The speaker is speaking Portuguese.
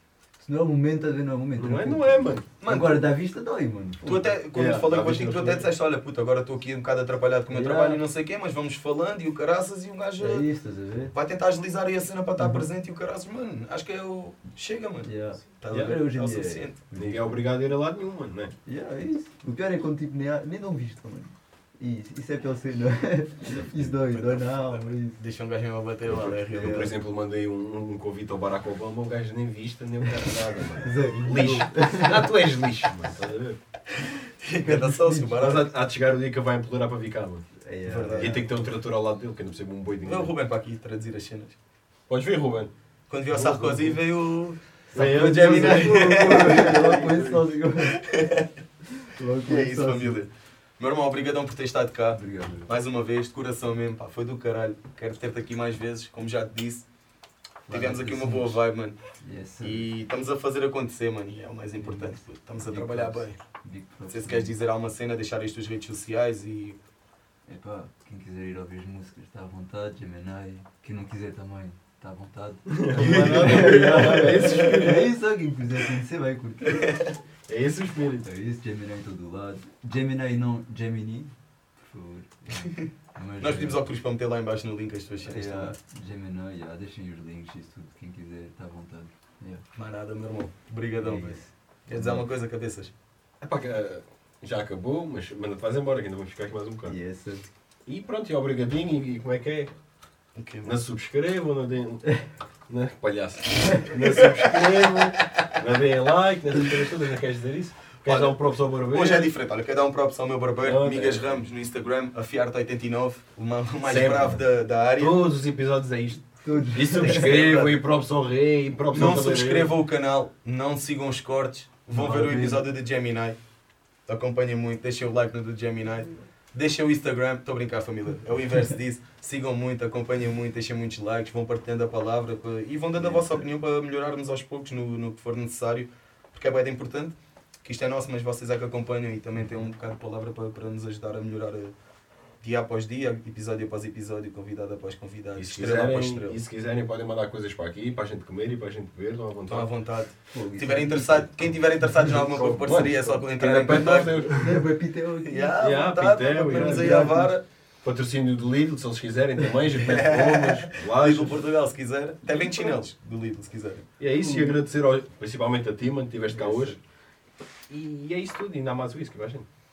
Se não é o momento, estás a ver? Não é o momento. Não é, tranquilo. não é, mano. Mano, agora da vista dói, mano. Tu até, quando Yeah, falei contigo, viste tu até disseste, olha puto, agora estou aqui um bocado atrapalhado com o meu Yeah. trabalho e não sei o quê, mas vamos falando e o caraças e um gajo É isso, estás a ver? vai tentar agilizar aí a cena para estar Uhum. presente e o caraças, mano, acho que é o... Chega, mano. Yeah. Estás Yeah. a ver? Hoje É em o dia é- suficiente. Ninguém é obrigado a ir a lado nenhum, mano, não é? Yeah, é isso. O pior é quando tipo nem, há- nem dão visto, mano. Isso, isso é não é? Isso dói, dói isso. Deixa um gajo mesmo a bater lá, é Eu, por exemplo, mandei um, um convite ao Barack Obama, o gajo nem vista, nem o cara nada, mano. Lixo. Ah, tu és lixo, mano, estás a ver? Cada sócio, barato. há, de chegar o dia que vai implorar para vir cá, mano. É, Verdade. E tem que ter um trator ao lado dele, que eu não percebo um boi de o ninguém. Rubem para aqui traduzir as cenas. Podes ver, Ruben. Quando viu o Sarkozy veio o... Veio o Gemini. Logo com esse sócio. Logo com É isso, família. Meu irmão, obrigadão por ter estado cá. Obrigado. Mais uma vez, de coração mesmo, pá, foi do caralho. Quero ter-te aqui mais vezes, como já te disse. Tivemos aqui uma boa vibe, mano. Yes. E estamos a fazer acontecer, mano. E é o mais importante. Estamos a Big trabalhar props. bem. Big Não sei se queres dizer alguma cena, deixar as tuas redes sociais e. Epá, quem quiser ir ouvir as músicas está à vontade, Gemini. Quem não quiser também está à vontade. É é isso, ó, quem quiser conhecer vai curtir. É esse o espírito. É isso, Gemini em todo lado. Gemini não Gemini, por favor. Mas, Nós pedimos ao Cruz para meter lá em baixo no link as tuas cenas Yeah, também. Gemini, yeah, deixem os links, isso tudo. Quem quiser está à vontade. Yeah. Mais nada, meu irmão. Obrigadão, É. Queres dizer alguma coisa, cabeças? É pá, que, eh, já acabou, mas manda-te vais embora, que ainda vamos ficar aqui mais um bocado. Yes, sir. E pronto, e obrigadinho, e, e como é que é? Ok, Não subscrevam, não deem. Não, palhaço. Não subscrevam, não deem like, nessas coisas todas, não queres dizer isso? Queres Olha, dar um props ao barbeiro? Hoje é diferente, olha, quero dar um props ao meu barbeiro, Ok. Migas Ramos, no Instagram, afiarte89, o ma- o mais Sempre. bravo da, da área. Todos os episódios é isto. Todos. E subscrevam, e props ao rei, e props ao Não subscrevam o canal, não sigam os cortes, vão ver o episódio de Gemini. Acompanhem muito, deixem o like no do Gemini. Deixem o Instagram, estou a brincar família, é o inverso disso. Sigam muito, acompanhem muito, deixem muitos likes, vão partilhando a palavra pa- e vão dando a vossa opinião para melhorarmos aos poucos no, no que for necessário, porque é bem importante, que isto é nosso, mas vocês é que acompanham e também têm um bocado de palavra para, para nos ajudar a melhorar eh, dia após dia, episódio após episódio, convidado após convidado, E se, estrela após quiserem, estrela. e se quiserem podem mandar coisas para aqui, para a gente comer e para a gente beber, estão à Estão à vontade. vontade. Tiverem é interessado, quem tiver interessado em alguma parceria é só entrar em contato. É, piteu. Yeah, vontade, vamos aí à vara. Patrocínio do Lidl, se eles quiserem também, já pede bombas, Lidl. Portugal, se quiser. Até vem chinelos do Lidl, se quiserem. E é isso, e agradecer ao- principalmente a ti, mano, que estiveste cá hoje. E é isso tudo, ainda há mais whisky, vai gente.